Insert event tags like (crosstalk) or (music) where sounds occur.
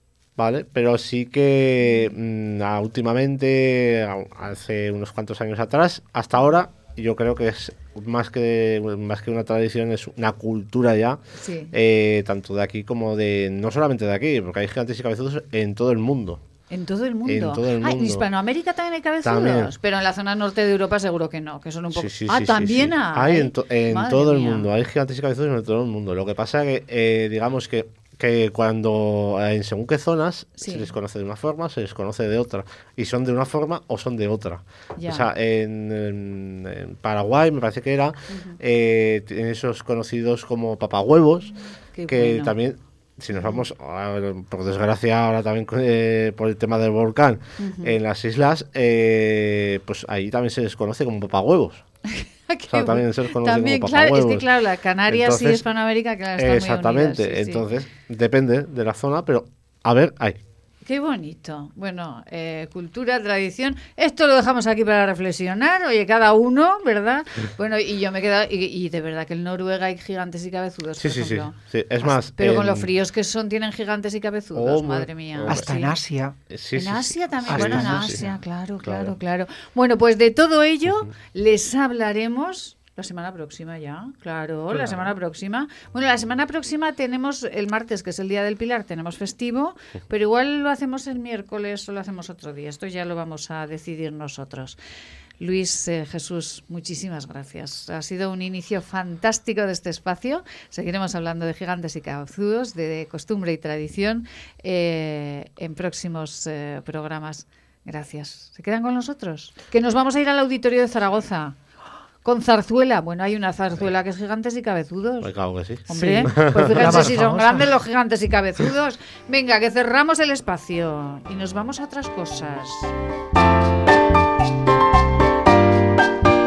¿vale? Pero sí que mm, últimamente, hace unos cuantos años atrás, hasta ahora, yo creo que es más que más que una tradición, es una cultura ya, Sí. eh, tanto de aquí como de no solamente de aquí, porque hay gigantes y cabezudos en todo el mundo. En todo el mundo. En todo el Ah, en. Hispanoamérica también hay cabezudos, También. pero en la zona norte de Europa seguro que no, que son un poco... Sí, sí, ah, sí, también hay. Hay en, to- en Madre todo el mundo, hay gigantes y cabezudos en todo el mundo. Lo que pasa que, eh, digamos que que cuando en según qué zonas Sí. se les conoce de una forma, se les conoce de otra. Y son de una forma o son de otra. Ya. O sea, en, en- en Paraguay, me parece que era, eh, tienen esos conocidos como papahuevos, Qué que bueno. también, si nos vamos, ahora, por desgracia, ahora también eh, por el tema del volcán, en las islas, eh, pues ahí también se les conoce como papahuevos. (laughs) O sea, también se les conoce También, como claro, es que claro, la Canarias y Entonces, Hispanoamérica, claro, están muy Exactamente, unidas, sí, sí. entonces depende de la zona, pero a ver, hay. Qué bonito. Bueno, eh, cultura, tradición. Esto lo dejamos aquí para reflexionar. Oye, cada uno, ¿verdad? Bueno, y yo me he quedado. Y, y de verdad que en Noruega hay gigantes y cabezudos. Sí, por sí, sí, ejemplo. sí. Es más, Pero con en- lo fríos que son, tienen gigantes y cabezudos, Hombre, madre mía. hombre. Hasta Sí. en Asia. Sí, sí, en sí. Asia también, Hasta bueno, en Asia, claro, Claro. claro. Bueno, pues de todo ello les hablaremos la semana próxima ya, claro, la semana próxima. Bueno, la semana próxima tenemos el martes, que es el Día del Pilar, tenemos festivo, pero igual lo hacemos el miércoles o lo hacemos otro día. Esto ya lo vamos a decidir nosotros. Luis eh, Jesús, muchísimas gracias. Ha sido un inicio fantástico de este espacio. Seguiremos hablando de gigantes y cabezudos, de costumbre y tradición eh, en próximos eh, programas. Gracias. ¿Se quedan con nosotros? Que nos vamos a ir al auditorio de Zaragoza. Con zarzuela. Bueno, hay una zarzuela que es gigantes y cabezudos. Me cago que sí. Hombre, Sí. pues (laughs) fíjense si son grandes los gigantes y cabezudos. Venga, que cerramos el espacio y nos vamos a otras cosas.